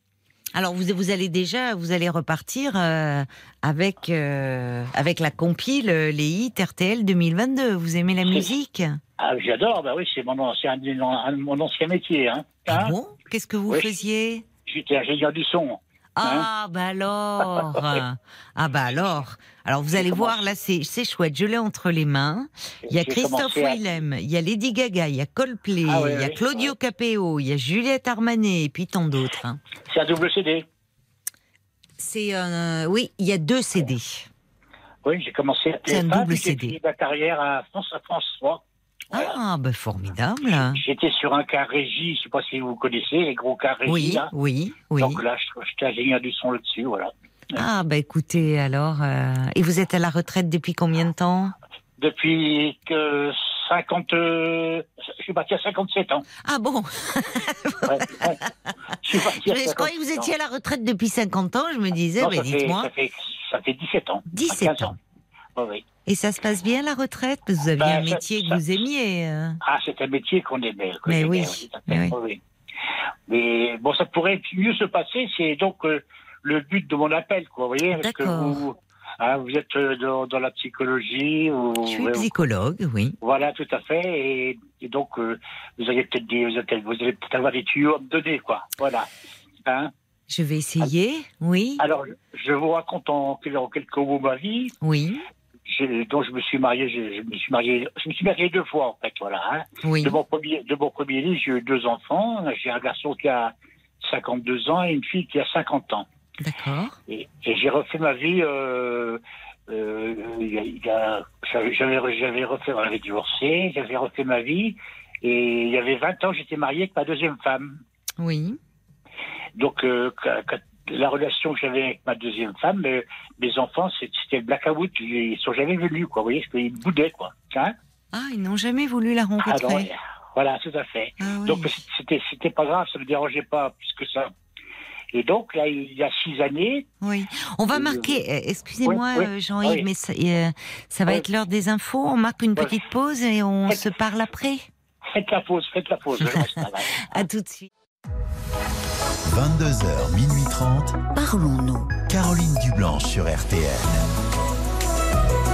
Alors vous, vous allez déjà, vous allez repartir euh, avec euh, avec la compile euh, les hits RTL 2022. Vous aimez la musique? Ah j'adore, bah oui c'est mon ancien mon ancien métier. Hein. Ah bon? Qu'est-ce que vous faisiez? J'étais ingénieur du son. Ah, bah alors Ah, bah alors Alors, vous allez voir, là, c'est chouette. Je l'ai entre les mains. Il y a Christophe Willem, il y a Lady Gaga, il y a Coldplay, ah il y a Claudio Capeo, il y a Juliette Armanet, et puis tant d'autres. Hein. C'est un double CD C'est un... Oui, il y a deux CD. Oui, j'ai commencé à C'est un double CD. J'ai ma carrière à France, à France 3. Ah, ben formidable. J'étais sur un car régie, je ne sais pas si vous connaissez, les gros cars régie. Oui, oui, oui. Donc là, j'étais ingénieur du son là-dessus, voilà. Ah, ben écoutez, alors. Euh, et vous êtes à la retraite depuis combien de temps? Depuis que 50. Euh, je suis parti à 57 ans. Ah bon? Je, je croyais que vous étiez à la retraite depuis 50 ans, je me disais, mais dites-moi. Ça fait, ça fait 17 ans. 17 ans. Oui. Et ça se passe bien la retraite? Parce que vous aviez ben, un métier que vous aimiez. Euh. Ah, c'est un métier qu'on aimait. mais, oui, mais, bon, ça pourrait mieux se passer. C'est donc euh, le but de mon appel, quoi. Vous voyez que vous, hein, vous êtes euh, dans, la psychologie. Ou, Je suis psychologue, oui. Voilà, tout à fait. Et, donc, vous allez peut-être vous, allez peut-être avoir des tuyaux à me donner, quoi. Voilà. Hein? Je vais essayer, oui. Alors, je vous raconte en, en quelques mots ma vie. Oui dont je me suis marié, je, me suis marié, je me suis marié deux fois en fait, voilà. Hein. Oui. De mon premier, de mon premier lit, j'ai eu deux enfants. J'ai un garçon qui a 52 ans et une fille qui a 50 ans. D'accord. Et, j'ai refait ma vie. Euh, euh, j'avais, refait, on avait divorcé, j'avais refait ma vie. Et il y avait 20 ans, j'étais marié avec ma deuxième femme. Oui. Donc, euh, la relation que j'avais avec ma deuxième femme, euh, mes enfants, c'était le blackout. Ils sont jamais venus, quoi. Vous voyez, ils boudaient, quoi. Hein ah, ils n'ont jamais voulu la rencontrer. voilà, tout à fait. Ah donc, c'était, c'était pas grave, ça ne me dérangeait pas plus que ça. Et donc, là, il y a six années. Oui. On va euh, marquer, euh, excusez-moi, Jean-Yves, mais ça, va être l'heure des infos. On marque une petite pause et on se parle après. Faites la pause, faites la pause. à tout de suite. 22h, minuit 30. Parlons-nous. Caroline Dublanche sur RTN.